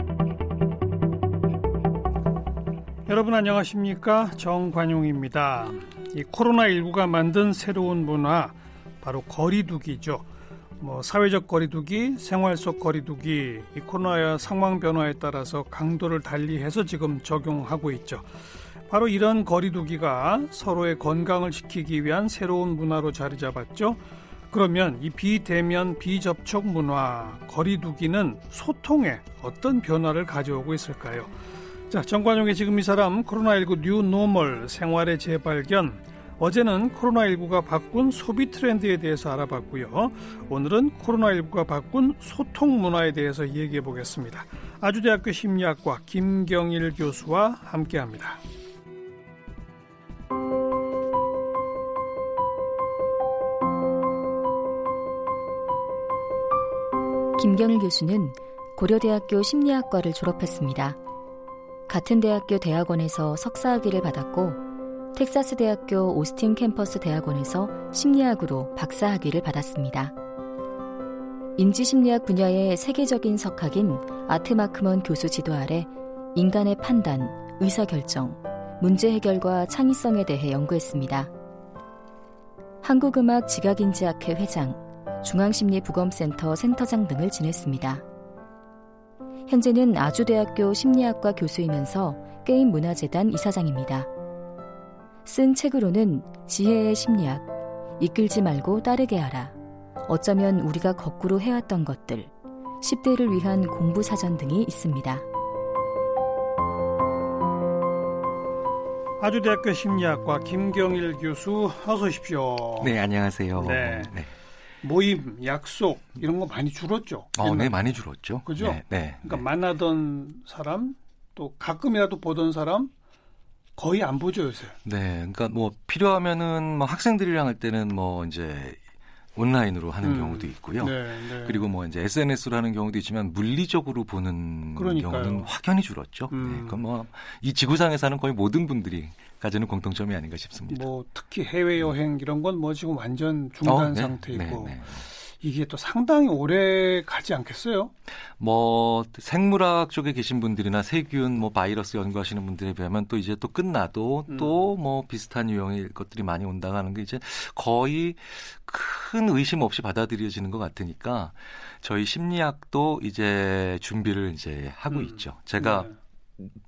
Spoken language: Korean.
여러분 안녕하십니까 정관용입니다. 이 코로나19가 만든 새로운 문화 바로 거리두기죠. 뭐 사회적 거리두기, 생활 속 거리두기, 이 코로나 상황 변화에 따라서 강도를 달리해서 지금 적용하고 있죠. 바로 이런 거리두기가 서로의 건강을 지키기 위한 새로운 문화로 자리 잡았죠. 그러면 이 비대면 비접촉 문화 거리두기는 소통에 어떤 변화를 가져오고 있을까요? 자, 정관용의 지금 이 사람 코로나19 뉴노멀 생활의 재발견 어제는 코로나19가 바꾼 소비 트렌드에 대해서 알아봤고요. 오늘은 코로나19가 바꾼 소통 문화에 대해서 얘기해 보겠습니다. 아주대학교 심리학과 김경일 교수와 함께 합니다. 김경일 교수는 고려대학교 심리학과를 졸업했습니다. 같은 대학교 대학원에서 석사학위를 받았고 텍사스 대학교 오스틴 캠퍼스 대학원에서 심리학으로 박사학위를 받았습니다. 인지심리학 분야의 세계적인 석학인 아트마크먼 교수 지도 아래 인간의 판단, 의사결정, 문제 해결과 창의성에 대해 연구했습니다. 한국음악 지각인지학회 회장, 중앙심리부검센터 센터장 등을 지냈습니다. 현재는 아주대학교 심리학과 교수이면서 게임 문화재단 이사장입니다. 쓴 책으로는 지혜의 심리학, 이끌지 말고 따르게 하라, 어쩌면 우리가 거꾸로 해왔던 것들, 10대를 위한 공부 사전 등이 있습니다. 아주대학교 심리학과 김경일 교수 어서 오십시오. 네, 안녕하세요. 네. 네. 모임, 약속 이런 거 많이 줄었죠. 어, 네, 많이 줄었죠. 그죠? 네, 네 그러니까 네. 만나던 사람 또 가끔이라도 보던 사람 거의 안 보죠 요새. 네, 그러니까 뭐 필요하면은 뭐 학생들이랑 할 때는 뭐 이제 온라인으로 하는 음. 경우도 있고요. 네, 네. 그리고 뭐 이제 SNS로 하는 경우도 있지만 물리적으로 보는 그러니까요. 경우는 확연히 줄었죠. 음. 네, 그건 뭐이 지구상에 사는 거의 모든 분들이 가지는 공통점이 아닌가 싶습니다. 뭐 특히 해외 여행 이런 건 뭐 지금 완전 중단 어, 네, 상태이고 네, 네. 이게 또 상당히 오래 가지 않겠어요? 뭐 생물학 쪽에 계신 분들이나 세균, 뭐 바이러스 연구하시는 분들에 비하면 또 이제 또 끝나도 음. 또뭐 비슷한 유형의 것들이 많이 온다고 하는 게 이제 거의 큰 의심 없이 받아들여지는 것 같으니까 저희 심리학도 이제 준비를 이제 하고 음. 있죠. 제가 네.